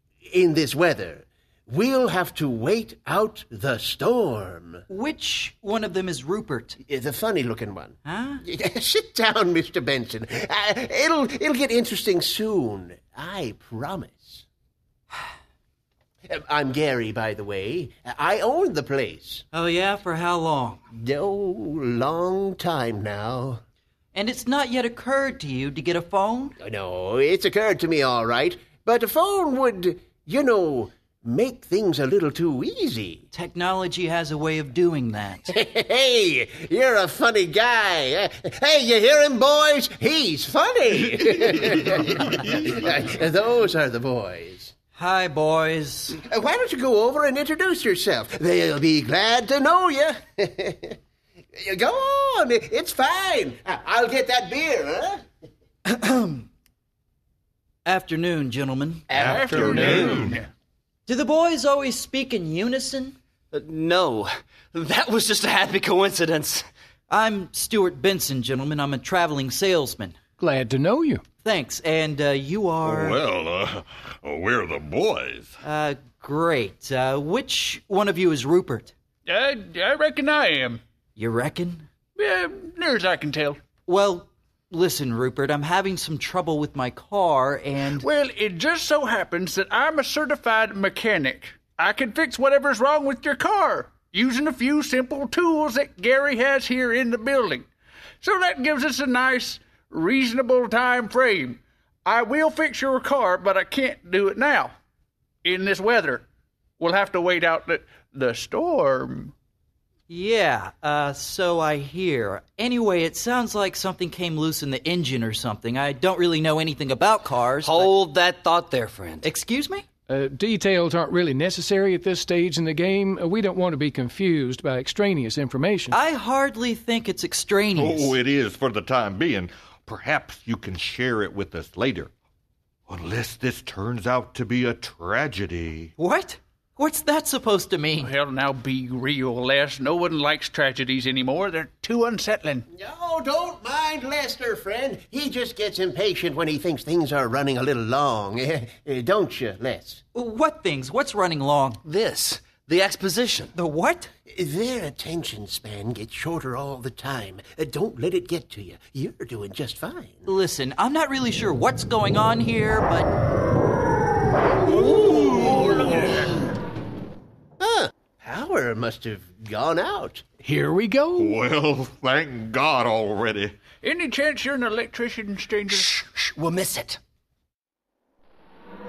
in this weather. We'll have to wait out the storm. Which one of them is Rupert? Uh, The funny looking one. Huh? Sit down, Mr. Benson. Uh, it'll, it'll get interesting soon. I promise. Uh, I'm Gary, by the way. I own the place. Oh, yeah, for how long? Oh, long time now. And it's not yet occurred to you to get a phone? No, it's occurred to me all right, but a phone would, you know, make things a little too easy. Technology has a way of doing that. Hey, you're a funny guy. Uh, Hey, you hear him, boys? He's funny. Uh, Those are the boys. Hi, boys. Uh, Why don't you go over and introduce yourself? They'll be glad to know you. go on, it's fine. I- I'll get that beer, huh? Afternoon, gentlemen. Afternoon. Do the boys always speak in unison? Uh, no, that was just a happy coincidence. I'm Stuart Benson, gentlemen. I'm a traveling salesman. Glad to know you. Thanks. And uh, you are. Well, uh, we're the boys. Uh, great. Uh, which one of you is Rupert? I, I reckon I am. You reckon? Yeah, near as I can tell. Well, listen, Rupert, I'm having some trouble with my car and. Well, it just so happens that I'm a certified mechanic. I can fix whatever's wrong with your car using a few simple tools that Gary has here in the building. So that gives us a nice, reasonable time frame. I will fix your car, but I can't do it now. In this weather, we'll have to wait out the, the storm. Yeah, uh, so I hear. Anyway, it sounds like something came loose in the engine or something. I don't really know anything about cars. but- Hold that thought there, friend. Excuse me? Uh, details aren't really necessary at this stage in the game. Uh, we don't want to be confused by extraneous information. I hardly think it's extraneous. Oh, it is for the time being. Perhaps you can share it with us later. Unless this turns out to be a tragedy. What? What's that supposed to mean? Well, now be real, Les. No one likes tragedies anymore. They're too unsettling. No, don't mind Lester, friend. He just gets impatient when he thinks things are running a little long. Eh, eh, Don't you, Les? What things? What's running long? This, the exposition. The what? Their attention span gets shorter all the time. Eh, Don't let it get to you. You're doing just fine. Listen, I'm not really sure what's going on here, but Power must have gone out. Here we go. Well, thank God already. Any chance you're an electrician, stranger? Shh, we'll miss it.